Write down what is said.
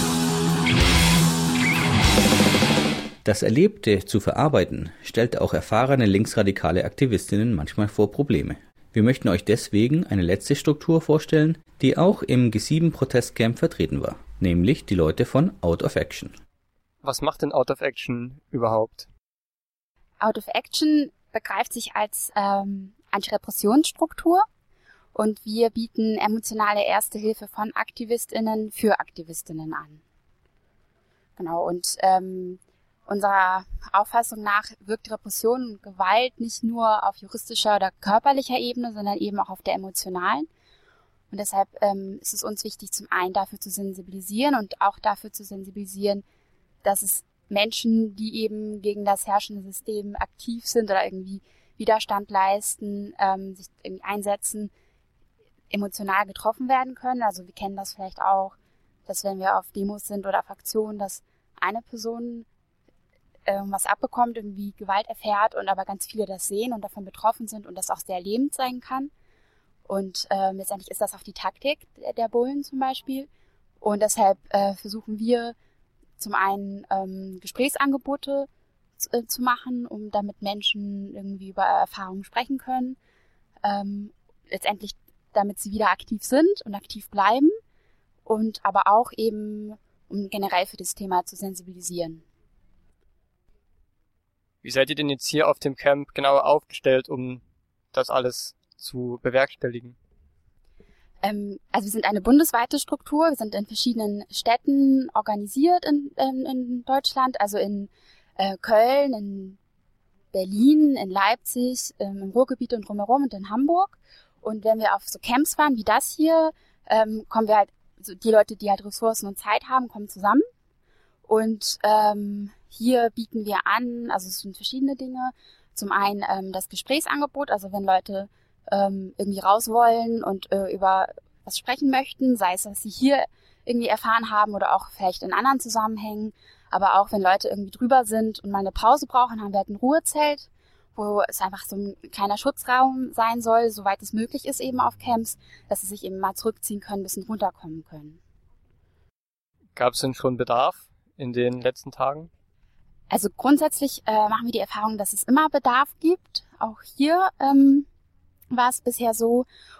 Das Erlebte zu verarbeiten stellt auch erfahrene linksradikale Aktivistinnen manchmal vor Probleme. Wir möchten euch deswegen eine letzte Struktur vorstellen, die auch im G7-Protestcamp vertreten war, nämlich die Leute von Out of Action. Was macht denn Out of Action überhaupt? Out of Action begreift sich als ähm, Antirepressionsstruktur und wir bieten emotionale Erste Hilfe von AktivistInnen für AktivistInnen an. Genau, und ähm, Unserer Auffassung nach wirkt Repression und Gewalt nicht nur auf juristischer oder körperlicher Ebene, sondern eben auch auf der emotionalen. Und deshalb ähm, ist es uns wichtig, zum einen dafür zu sensibilisieren und auch dafür zu sensibilisieren, dass es Menschen, die eben gegen das herrschende System aktiv sind oder irgendwie Widerstand leisten, ähm, sich irgendwie einsetzen, emotional getroffen werden können. Also wir kennen das vielleicht auch, dass wenn wir auf Demos sind oder Fraktionen, dass eine Person irgendwas abbekommt, irgendwie Gewalt erfährt und aber ganz viele das sehen und davon betroffen sind und das auch sehr lebend sein kann. Und äh, letztendlich ist das auch die Taktik der, der Bullen zum Beispiel. Und deshalb äh, versuchen wir zum einen ähm, Gesprächsangebote zu, äh, zu machen, um damit Menschen irgendwie über Erfahrungen sprechen können. Ähm, letztendlich, damit sie wieder aktiv sind und aktiv bleiben. Und aber auch eben, um generell für das Thema zu sensibilisieren. Wie seid ihr denn jetzt hier auf dem Camp genauer aufgestellt, um das alles zu bewerkstelligen? Ähm, also wir sind eine bundesweite Struktur. Wir sind in verschiedenen Städten organisiert in, in, in Deutschland, also in äh, Köln, in Berlin, in Leipzig, ähm, im Ruhrgebiet und drumherum und in Hamburg. Und wenn wir auf so Camps fahren wie das hier, ähm, kommen wir halt, also die Leute, die halt Ressourcen und Zeit haben, kommen zusammen. Und ähm, hier bieten wir an, also es sind verschiedene Dinge. Zum einen ähm, das Gesprächsangebot, also wenn Leute ähm, irgendwie raus wollen und äh, über was sprechen möchten, sei es, was sie hier irgendwie erfahren haben oder auch vielleicht in anderen Zusammenhängen, Aber auch wenn Leute irgendwie drüber sind und mal eine Pause brauchen, haben wir halt ein Ruhezelt, wo es einfach so ein kleiner Schutzraum sein soll, soweit es möglich ist eben auf Camps, dass sie sich eben mal zurückziehen können, ein bisschen runterkommen können. Gab es denn schon Bedarf in den letzten Tagen? Also grundsätzlich äh, machen wir die Erfahrung, dass es immer Bedarf gibt. Auch hier ähm, war es bisher so.